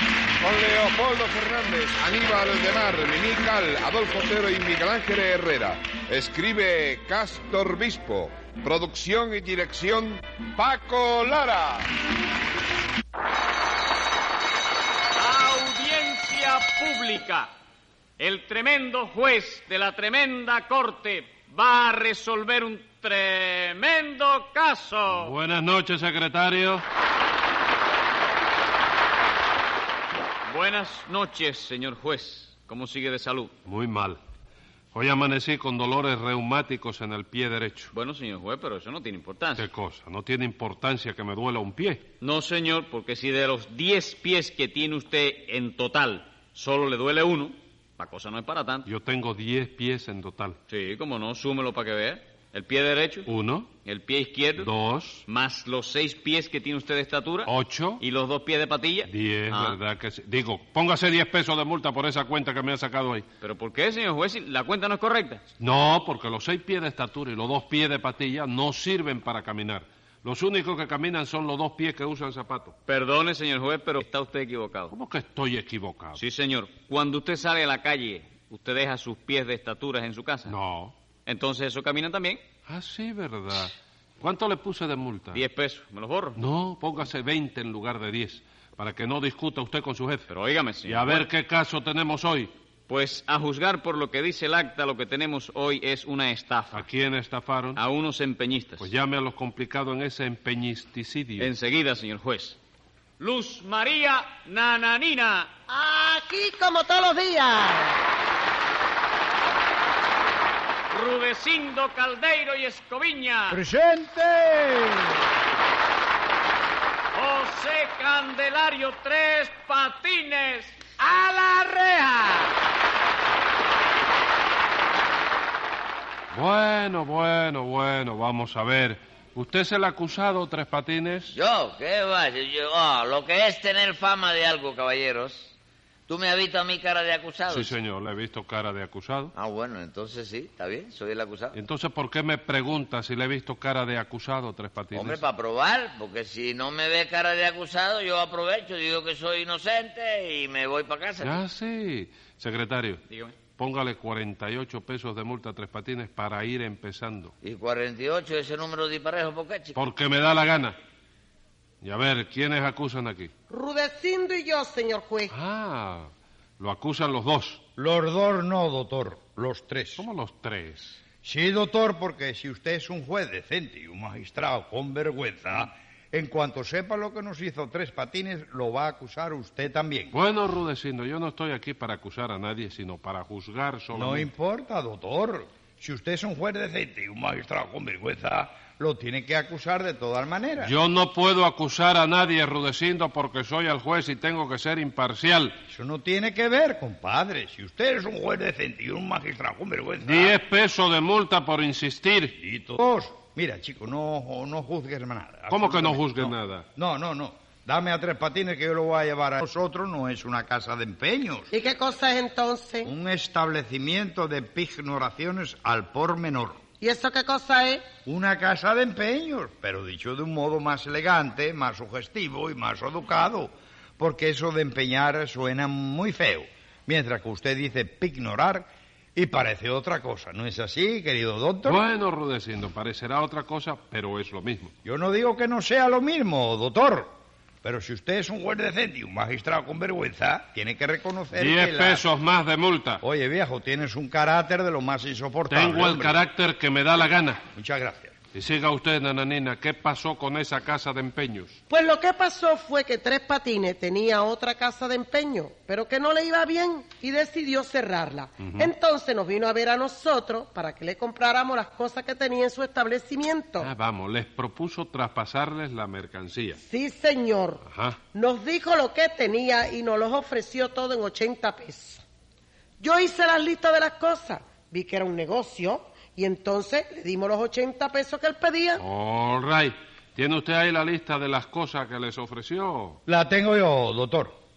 Con Leopoldo Fernández, Aníbal de Mar, Mimí Cal, Adolfo Otero y Miguel Ángel Herrera. Escribe Castor Bispo. Producción y dirección Paco Lara. Audiencia pública. El tremendo juez de la tremenda corte va a resolver un tremendo caso. Buenas noches, secretario. Buenas noches, señor juez. ¿Cómo sigue de salud? Muy mal. Hoy amanecí con dolores reumáticos en el pie derecho. Bueno, señor juez, pero eso no tiene importancia. ¿Qué cosa? No tiene importancia que me duela un pie. No, señor, porque si de los 10 pies que tiene usted en total solo le duele uno, la cosa no es para tanto. Yo tengo 10 pies en total. Sí, como no, súmelo para que vea. El pie derecho, Uno, el pie izquierdo, dos, más los seis pies que tiene usted de estatura ocho, y los dos pies de patilla. diez, Ah, ¿verdad que sí? Digo, póngase 10 pesos de multa por esa cuenta que me ha sacado ahí. ¿Pero por qué, señor juez? Si La cuenta no es correcta. No, porque los seis pies de estatura y los dos pies de patilla no sirven para caminar. Los únicos que caminan son los dos pies que usan zapatos. Perdone, señor juez, pero está usted equivocado. ¿Cómo que estoy equivocado? Sí, señor. Cuando usted sale a la calle, ¿usted deja sus pies de estaturas en su casa? No. Entonces, ¿eso camina también? Ah, sí, ¿verdad? ¿Cuánto le puse de multa? Diez pesos. ¿Me los borro? Ah. No, póngase 20 en lugar de 10, para que no discuta usted con su jefe. Pero óigame, señor. Y a ver juez, qué caso tenemos hoy. Pues, a juzgar por lo que dice el acta, lo que tenemos hoy es una estafa. ¿A quién estafaron? Ah. A unos empeñistas. Ah, Pues llame a los complicados en ese empeñisticidio. Enseguida, señor juez. Luz María Nananina. Aquí como todos los días. Rudecindo Caldeiro y Escoviña. ¡Presente! José Candelario Tres Patines a la reja. Bueno, bueno, bueno, vamos a ver. ¿Usted es el acusado, Tres Patines? Yo, ¿qué va? Yo- yo- ah, lo que es tener fama de algo, caballeros. ¿Tú me has visto a mí cara de acusado? Sí, señor, le he visto cara de acusado. Ah, bueno, entonces sí, está bien, soy el acusado. Entonces, ¿por qué me pregunta si le he visto cara de acusado, Tres Patines? Hombre, para probar, porque si no me ve cara de acusado, yo aprovecho, digo que soy inocente y me voy para casa. Ah, sí. Secretario, Dígame. póngale 48 pesos de multa a Tres Patines para ir empezando. Y 48, ese número disparejo, ¿por qué, chico? Porque me da la gana. Y a ver, ¿quiénes acusan aquí? Rudecindo y yo, señor juez. Ah, lo acusan los dos. Los dos no, doctor, los tres. Somos los tres. Sí, doctor, porque si usted es un juez decente y un magistrado con vergüenza, en cuanto sepa lo que nos hizo Tres Patines, lo va a acusar usted también. Bueno, Rudecindo, yo no estoy aquí para acusar a nadie, sino para juzgar No solamente. importa, doctor. Si usted es un juez decente y un magistrado con vergüenza, lo tiene que acusar de todas maneras. yo no puedo acusar a nadie, Rudecindo, porque soy el juez y tengo que ser imparcial. Eso no tiene que ver, compadre. Si usted es un juez decente y un magistrado con vergüenza... Diez pesos de multa por insistir. Y todos. Mira, chico, no, no juzgues nada. ¿Cómo que no Absolutamente. juzgues nada? No, no, no. Dame a tres patines que yo lo voy a llevar a nosotros. No es una casa de empeños. ¿Y qué cosa es entonces? Un establecimiento de pignoraciones al por menor. ¿Y eso qué cosa es? Una casa de empeños, pero dicho de un modo más elegante, más sugestivo y más educado. Porque eso de empeñar suena muy feo. Mientras que usted dice pignorar y parece otra cosa. ¿No es así, querido doctor? Bueno, Rudecindo, parecerá otra cosa, pero es lo mismo. Yo no digo que no sea lo mismo, doctor. Pero si usted es un juez decente y un magistrado con vergüenza, tiene que reconocer que Diez la- pesos más de multa. Oye, viejo, tienes un carácter de lo más insoportable. Tengo el hombre. carácter que me da la gana. Muchas gracias. Y siga usted, nananina, ¿qué pasó con esa casa de empeños? Pues lo que pasó fue que Tres Patines tenía otra casa de empeño, pero que no le iba bien y decidió cerrarla. Entonces nos vino a ver a nosotros para que le compráramos las cosas que tenía en su establecimiento. Ah, vamos, les propuso traspasarles la mercancía. Sí, señor. Ajá. Nos dijo lo que tenía y nos los ofreció todo en 80 pesos. Yo hice las listas de las cosas, vi que era un negocio y entonces le dimos los 80 pesos que él pedía. All right. ¿Tiene usted ahí la lista de las cosas que les ofreció? La tengo yo, doctor.